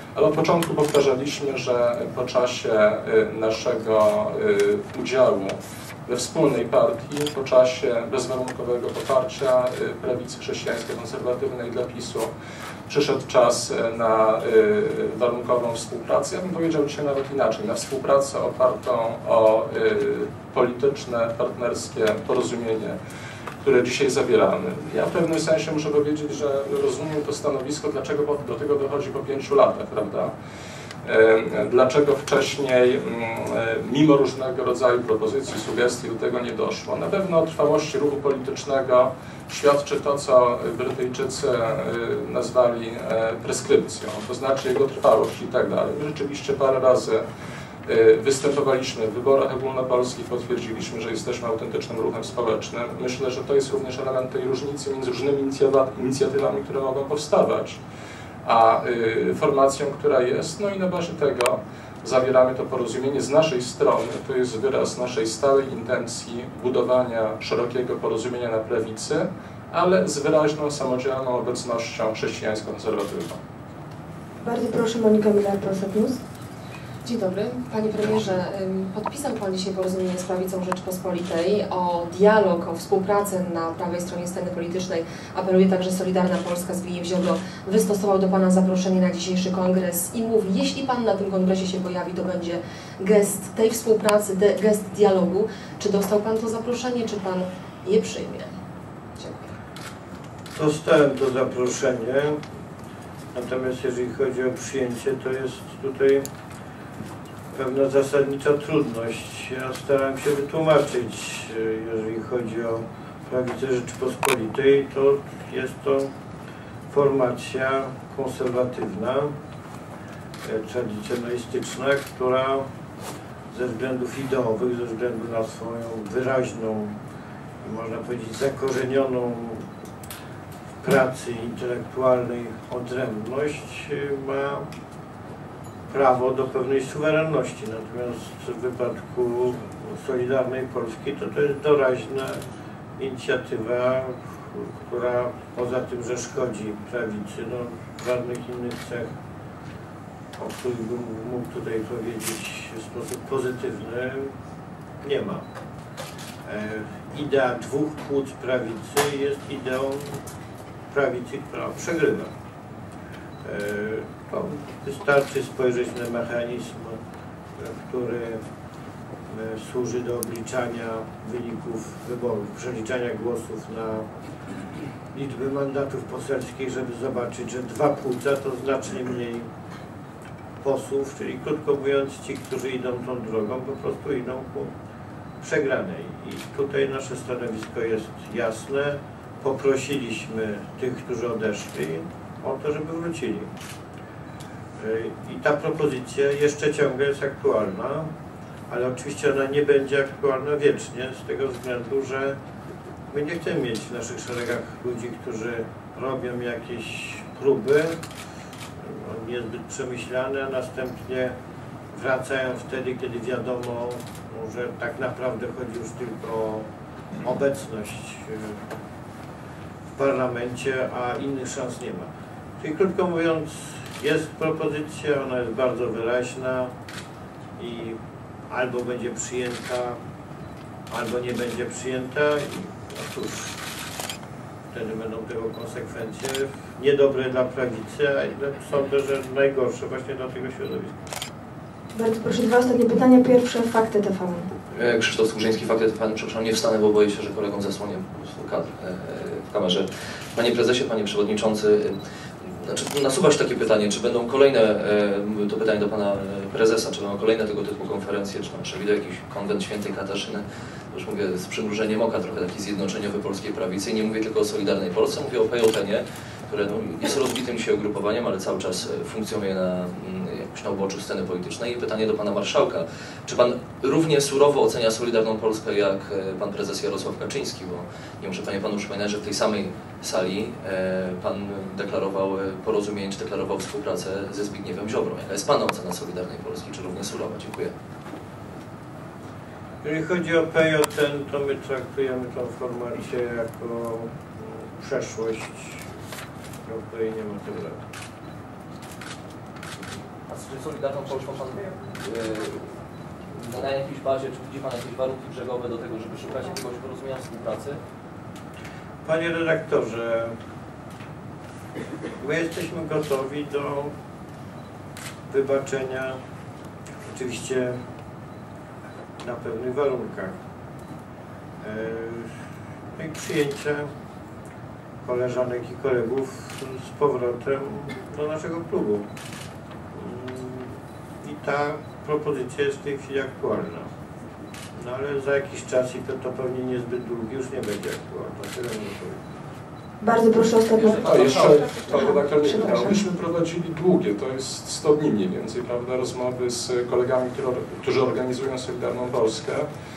Ale od początku powtarzaliśmy, że po czasie naszego udziału we wspólnej partii, po czasie bezwarunkowego poparcia prawicy chrześcijańskiej konserwatywnej dla PiSu, przyszedł czas y, na y, warunkową współpracę. Ja bym powiedział dzisiaj nawet inaczej, na współpracę opartą o y, polityczne, partnerskie porozumienie, które dzisiaj zawieramy. Ja w pewnym sensie muszę powiedzieć, że rozumiem to stanowisko, dlaczego do tego dochodzi po pięciu latach, prawda? E, Dlaczego wcześniej, mm, e, mimo różnego rodzaju propozycji, sugestii, do tego nie doszło? Na pewno o trwałości ruchu politycznego świadczy to, co Brytyjczycy e, nazwali preskrypcją, to znaczy jego trwałość i tak dalej. Rzeczywiście parę razy występowaliśmy w wyborach ogólnopolskich, potwierdziliśmy, że jesteśmy autentycznym ruchem społecznym. Myślę, że to jest również element tej różnicy między różnymi inicjatywa- inicjatywami, które mogą powstawać a y, formacją, która jest. No i na bazie tego zawieramy to porozumienie z naszej strony. To jest wyraz naszej stałej intencji budowania szerokiego porozumienia na prawicy, ale z wyraźną, samodzielną obecnością chrześcijańsko-konserwatywną. Bardzo proszę Monika Miller, Polsat News. Dzień dobry. Panie premierze, podpisał Pan dzisiaj porozumienie z Prawicą Rzeczypospolitej o dialog, o współpracę na prawej stronie sceny politycznej. Apeluje także Solidarna Polska, Zbigniew Ziobro wystosował do Pana zaproszenie na dzisiejszy kongres i mówi, jeśli Pan na tym kongresie się pojawi, to będzie gest tej współpracy, gest dialogu. Czy dostał Pan to zaproszenie, czy Pan je przyjmie? Dziękuję. Dostałem to zaproszenie, natomiast jeżeli chodzi o przyjęcie, to jest tutaj pewna zasadnicza trudność. Ja starałem się wytłumaczyć, e, jeżeli chodzi o prawicę Rzeczypospolitej, to jest to formacja konserwatywna, e, tradycjonalistyczna, która ze względów ideowych, ze względu na swoją wyraźną, można powiedzieć, zakorzenioną w pracy intelektualnej odrębność y, ma prawo do pewnej suwerenności. Natomiast w wypadku Solidarnej Polski to to jest doraźna inicjatywa, która poza tym, że szkodzi prawicy, no żadnych innych cech, o których bym mógł tutaj powiedzieć w sposób pozytywny, nie ma. E, idea dwóch płód prawicy jest ideą prawicy, która przegrywa. E, wystarczy spojrzeć na mechanizm, który e, służy do obliczania wyników wyborów, przeliczania głosów na liczby mandatów poselskich, żeby zobaczyć, że dwa płuca to znacznie mniej posłów, czyli krótko mówiąc ci, którzy idą tą drogą, po prostu idą ku przegranej. I tutaj nasze stanowisko jest jasne. Poprosiliśmy tych, którzy odeszli, o to, żeby wrócili. I ta propozycja jeszcze ciągle jest aktualna, ale oczywiście ona nie będzie aktualna wiecznie, z tego względu, że my nie chcemy mieć w naszych szeregach ludzi, którzy robią jakieś próby, no, niezbyt przemyślane, a następnie wracają wtedy, kiedy wiadomo, że tak naprawdę chodzi już tylko o obecność yy, w parlamencie, a innych szans nie ma. Czyli krótko mówiąc, jest propozycja, ona jest bardzo wyraźna i albo będzie przyjęta, albo nie będzie przyjęta i no cóż, wtedy będą tego konsekwencje niedobre dla prawicy, a sądzę, że najgorsze właśnie dla tego środowiska. Bardzo proszę, dwa ostatnie pytania. Pierwsze, fakty TVN. E, Krzysztof Skurzyński, fakty Pan, przepraszam, nie wstanę, bo boję się, że kolegom zasłonię po prostu kadr e, w kamerze. Panie Prezesie, Panie Przewodniczący, e, znaczy, nasuwa się takie pytanie, czy będą kolejne, e, to pytanie do Pana e, Prezesa, czy będą kolejne tego typu konferencje, czy Pan przewiduje jakiś konwent świętej Katarzyny, już mówię z przymrużeniem oka, trochę taki zjednoczeniowy polskiej prawicy, I nie mówię tylko o Solidarnej Polsce, mówię o PJN-ie, które no, jest rozbitym dzisiaj ugrupowaniem, ale cały czas e, funkcjonuje na, na uboczu sceny politycznej. I pytanie do Pana Marszałka. Czy Pan równie surowo ocenia Solidarną Polskę jak e, Pan Prezes Jarosław Kaczyński? Bo nie muszę Panie Panu przypominać, że w tej samej sali e, Pan deklarował e, porozumienie, czy deklarował współpracę ze Zbigniewem Ziobrą. Jaka jest Pana ocena Solidarnej Polski? Czy równie surowa? Dziękuję. Jeżeli chodzi o PJN, to my traktujemy tą formację jako mm, przeszłość, do której nie ma tyle. Czy Solidarną Polską Pan yy, na jakiejś bazie, czy widzi Pan jakieś warunki brzegowe do tego, żeby szukać jakiegoś porozumienia współpracy? Panie redaktorze, my jesteśmy gotowi do wybaczenia, oczywiście na pewnych warunkach. No i przyjęcia koleżanek i kolegów z powrotem do naszego klubu. Ta propozycja jest w tej chwili aktualna. No ale za jakiś czas i to, to pewnie niezbyt długi już nie będzie aktualna. Tyle mogę powiedzieć. Bardzo proszę o ostatnie A jeszcze pan redaktor nie. Myśmy prowadzili długie, to jest 100 dni mniej więcej, prawda, rozmowy z kolegami, którzy, którzy organizują Solidarną Polskę.